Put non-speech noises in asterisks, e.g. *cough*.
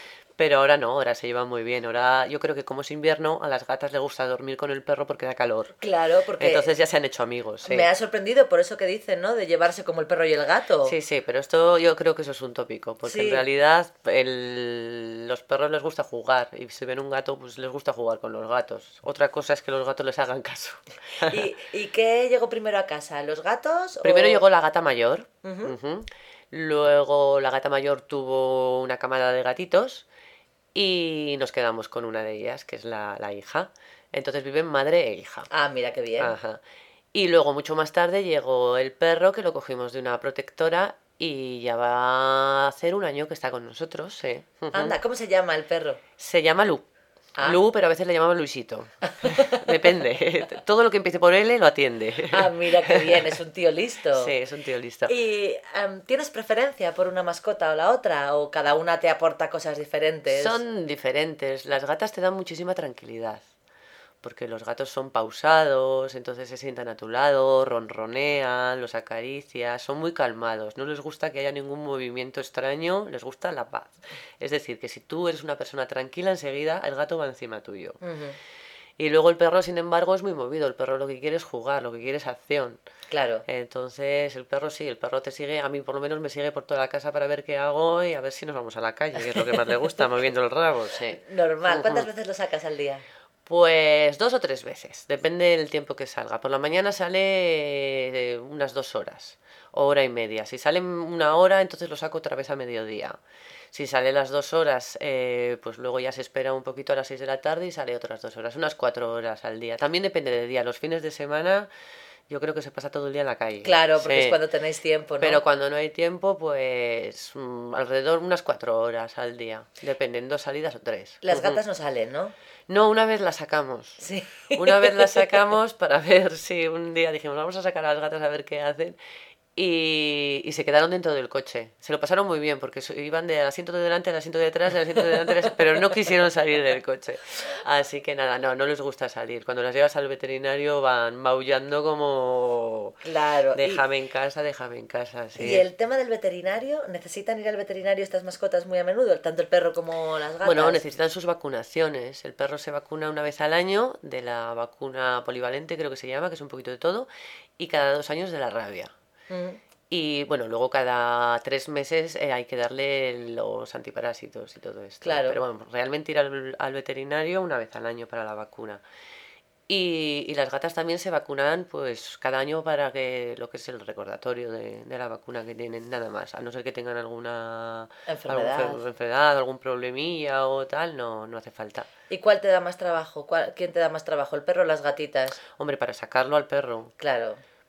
pero ahora no, ahora se llevan muy bien. Ahora yo creo que como es invierno, a las gatas les gusta dormir con el perro porque da calor. Claro, porque Entonces ya se han hecho amigos. sí. me ha sorprendido por eso que dicen, ¿no? De llevarse como el perro y el gato. Sí, sí, pero esto yo creo que eso es un tópico, porque Sí. en realidad el- los perros les gusta jugar y si ven un gato, pues les gusta jugar con los gatos. Otra cosa es que los gatos les hagan *laughs* caso. ¿Y, y qué llegó primero a casa? ¿Los gatos? o- Primero llegó la gata mayor, Ujú. ujú. luego la gata mayor tuvo una camada de gatitos y nos quedamos con una de ellas, que es la, la hija. Entonces viven madre e hija. Ah, mira qué bien. Ajá. Y luego, mucho más tarde, llegó el perro que lo cogimos de una protectora y ya va a hacer un año que está con nosotros. sí. Ujú. Anda, ¿cómo se llama el perro? Se llama Lu. Ah. Lu, pero a veces le llamamos Luisito. *laughs* *laughs* Depende. Todo lo que empiece por L lo atiende. *laughs* Ah, mira qué bien, es un tío listo. Sí, es un tío listo. ¿Y em, tienes preferencia por una mascota o la otra? ¿O cada una te aporta cosas diferentes? Son diferentes. Las gatas te dan muchísima tranquilidad. Porque los gatos son pausados, entonces se sientan a tu lado, ronronean, los acaricias, son muy calmados. No les gusta que haya ningún movimiento extraño, les gusta la paz. Es decir, que si tú eres una persona tranquila, enseguida el gato va encima tuyo. Ujú, Y luego el perro, sin embargo, es muy movido. El perro lo que quiere es jugar, lo que quiere es acción. Claro. Entonces, el perro sí, el perro te sigue, a mí por lo menos me sigue por toda la casa para ver qué hago y a ver si nos vamos a la calle, que es lo que más le gusta, *laughs* moviendo el rabo, sí. Normal. ¿Cuántas Ujú. veces lo sacas al día? Pues dos o tres veces, depende del tiempo que salga. Por la mañana sale eh, unas dos horas, o hora y media. Si sale una hora, entonces lo saco otra vez a mediodía. Si sale las dos horas, eh, pues luego ya se espera un poquito a las seis de la tarde y sale otras dos horas, unas cuatro horas al día. También depende del día. Los fines de semana yo creo que se pasa todo el día en la calle. Claro, porque es Sí. cuando tenéis tiempo, ¿no? Pero cuando no hay tiempo, pues mm, alrededor unas cuatro horas al día, dependiendo dos salidas o tres. Las Ujú. gatas no salen, ¿no? No, una vez las sacamos. Sí. Una vez las sacamos para ver si un día dijimos, vamos a sacar a las gatas a ver qué hacen. Y, y se quedaron dentro del coche. Se lo pasaron muy bien porque se- iban del asiento de delante al asiento de detrás, del asiento de delante, al asi- pero no quisieron salir del coche. Así que nada, no, no les gusta salir. Cuando las llevas al veterinario van maullando como... Claro. y- Déjame en casa, déjame en casa. sí. Y, el tema del veterinario, ¿necesitan ir al veterinario estas mascotas muy a menudo? Tanto el perro como las gatas. Bueno, necesitan sus vacunaciones. El perro se vacuna una vez al año de la vacuna polivalente, creo que se llama, que es un poquito de todo, y cada dos años de la rabia. Mm. Y bueno, luego cada tres meses eh, hay que darle los antiparásitos y todo esto. Claro. Pero bueno, realmente ir al, al veterinario una vez al año para la vacuna. Y, y las gatas también se vacunan pues cada año para que lo que es el recordatorio de, de la vacuna que tienen, nada más. A no ser que tengan alguna Enfermedad. algún fe- enfermedad, algún problemilla o tal, no, no hace falta. ¿Y cuál te da más trabajo? ¿Cuál- ¿Quién te da más trabajo? ¿El perro o las gatitas? Hombre, para sacarlo al perro. Claro.